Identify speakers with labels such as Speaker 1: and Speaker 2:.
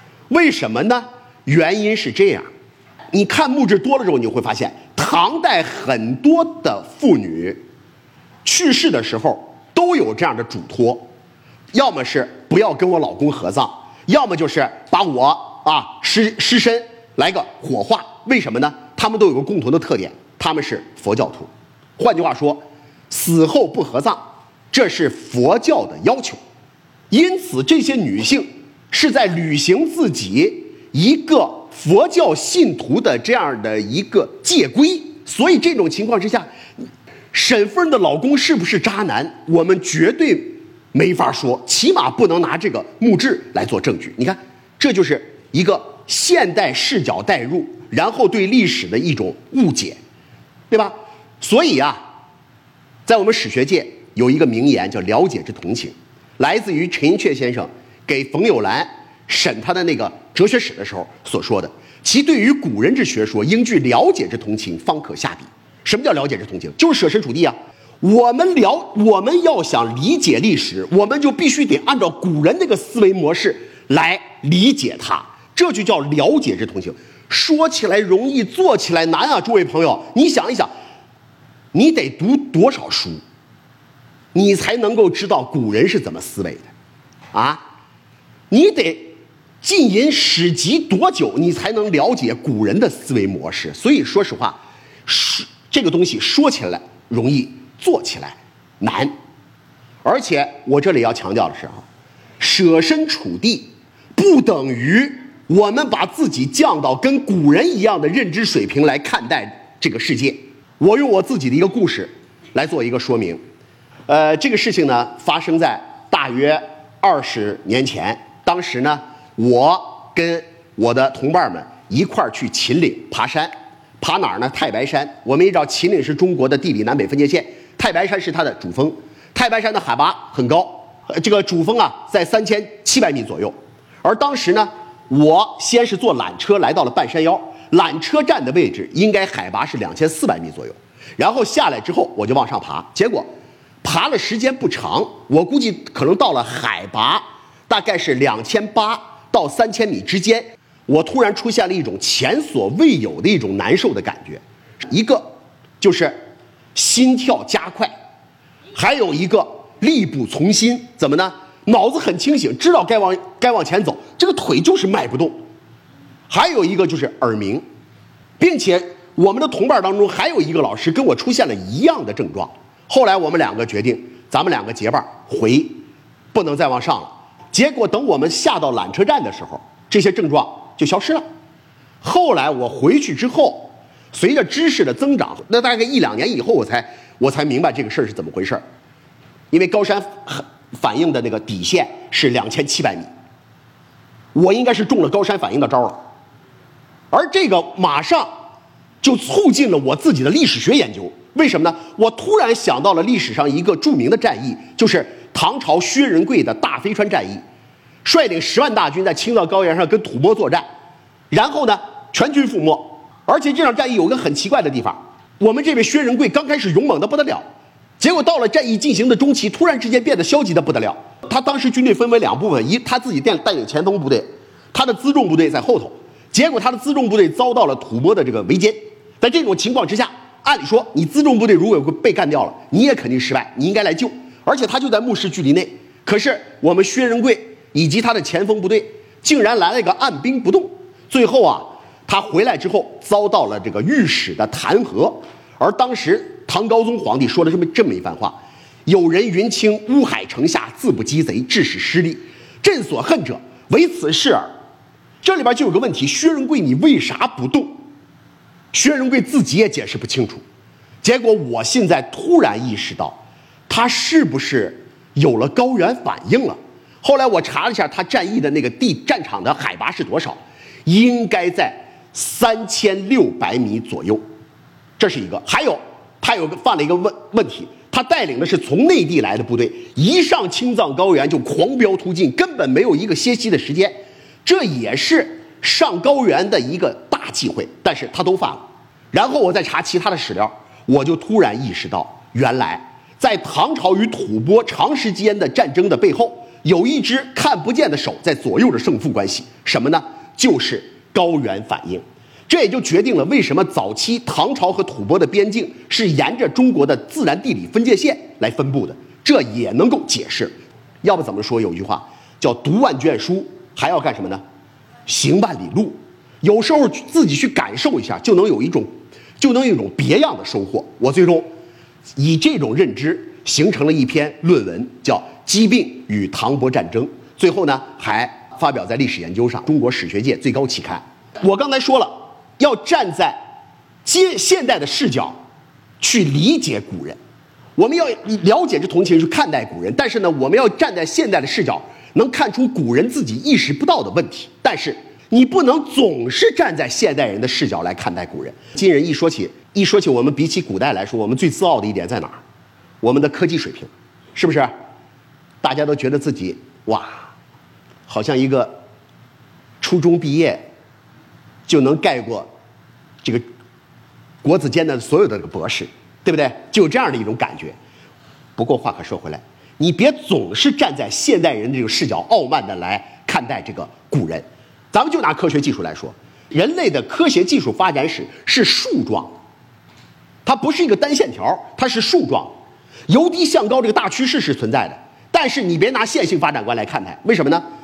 Speaker 1: 为什么呢？原因是这样，你看墓志多了之后，你会发现，唐代很多的妇女去世的时候都有这样的嘱托，要么是不要跟我老公合葬，要么就是把我啊尸尸身来个火化。为什么呢？他们都有个共同的特点，他们是佛教徒。换句话说，死后不合葬，这是佛教的要求。因此，这些女性是在履行自己一个佛教信徒的这样的一个戒规。所以，这种情况之下，沈夫人的老公是不是渣男，我们绝对没法说，起码不能拿这个墓志来做证据。你看，这就是一个现代视角代入，然后对历史的一种误解，对吧？所以啊，在我们史学界有一个名言叫“了解之同情”，来自于陈寅恪先生给冯友兰审他的那个哲学史的时候所说的。其对于古人之学说，应具了解之同情，方可下笔。什么叫了解之同情？就是设身处地啊。我们了，我们要想理解历史，我们就必须得按照古人那个思维模式来理解它，这就叫了解之同情。说起来容易，做起来难啊！诸位朋友，你想一想。你得读多少书，你才能够知道古人是怎么思维的，啊？你得浸淫史籍多久，你才能了解古人的思维模式？所以说实话，说这个东西说起来容易，做起来难。而且我这里要强调的是啊，设身处地不等于我们把自己降到跟古人一样的认知水平来看待这个世界。我用我自己的一个故事来做一个说明，呃，这个事情呢发生在大约二十年前。当时呢，我跟我的同伴们一块儿去秦岭爬山，爬哪儿呢？太白山。我们也知道秦岭是中国的地理南北分界线，太白山是它的主峰。太白山的海拔很高，这个主峰啊在三千七百米左右。而当时呢，我先是坐缆车来到了半山腰。缆车站的位置应该海拔是两千四百米左右，然后下来之后我就往上爬，结果爬了时间不长，我估计可能到了海拔大概是两千八到三千米之间，我突然出现了一种前所未有的一种难受的感觉，一个就是心跳加快，还有一个力不从心，怎么呢？脑子很清醒，知道该往该往前走，这个腿就是迈不动。还有一个就是耳鸣，并且我们的同伴当中还有一个老师跟我出现了一样的症状。后来我们两个决定，咱们两个结伴回，不能再往上了。结果等我们下到缆车站的时候，这些症状就消失了。后来我回去之后，随着知识的增长，那大概一两年以后，我才我才明白这个事儿是怎么回事儿。因为高山反应的那个底线是两千七百米，我应该是中了高山反应的招了。而这个马上就促进了我自己的历史学研究。为什么呢？我突然想到了历史上一个著名的战役，就是唐朝薛仁贵的大飞川战役，率领十万大军在青藏高原上跟吐蕃作战，然后呢全军覆没。而且这场战役有个很奇怪的地方，我们这位薛仁贵刚开始勇猛的不得了，结果到了战役进行的中期，突然之间变得消极的不得了。他当时军队分为两部分，一他自己带带领前锋部队，他的辎重部队在后头。结果他的辎重部队遭到了吐蕃的这个围歼，在这种情况之下，按理说你辎重部队如果被干掉了，你也肯定失败，你应该来救，而且他就在目视距离内。可是我们薛仁贵以及他的前锋部队竟然来了一个按兵不动，最后啊，他回来之后遭到了这个御史的弹劾。而当时唐高宗皇帝说了这么这么一番话：“有人云清乌海城下，自不击贼，致使失利。朕所恨者，唯此事耳。”这里边就有个问题：薛仁贵，你为啥不动？薛仁贵自己也解释不清楚。结果我现在突然意识到，他是不是有了高原反应了？后来我查了一下，他战役的那个地战场的海拔是多少？应该在三千六百米左右。这是一个。还有，他有个犯了一个问问题，他带领的是从内地来的部队，一上青藏高原就狂飙突进，根本没有一个歇息的时间。这也是上高原的一个大忌讳，但是他都犯了。然后我再查其他的史料，我就突然意识到，原来在唐朝与吐蕃长时间的战争的背后，有一只看不见的手在左右着胜负关系。什么呢？就是高原反应。这也就决定了为什么早期唐朝和吐蕃的边境是沿着中国的自然地理分界线来分布的。这也能够解释。要不怎么说有一句话叫“读万卷书，还要干什么呢？行万里路”。有时候自己去感受一下，就能有一种。就能有一种别样的收获。我最终以这种认知形成了一篇论文，叫《疾病与唐伯战争》。最后呢，还发表在《历史研究》上，中国史学界最高期刊。我刚才说了，要站在现现代的视角去理解古人，我们要了解这同情去看待古人。但是呢，我们要站在现代的视角，能看出古人自己意识不到的问题。但是。你不能总是站在现代人的视角来看待古人。今人一说起，一说起我们比起古代来说，我们最自傲的一点在哪儿？我们的科技水平，是不是？大家都觉得自己哇，好像一个初中毕业就能盖过这个国子监的所有的这个博士，对不对？就有这样的一种感觉。不过话可说回来，你别总是站在现代人的这个视角傲慢的来看待这个古人。咱们就拿科学技术来说，人类的科学技术发展史是树状，它不是一个单线条，它是树状，由低向高这个大趋势是存在的。但是你别拿线性发展观来看待，为什么呢？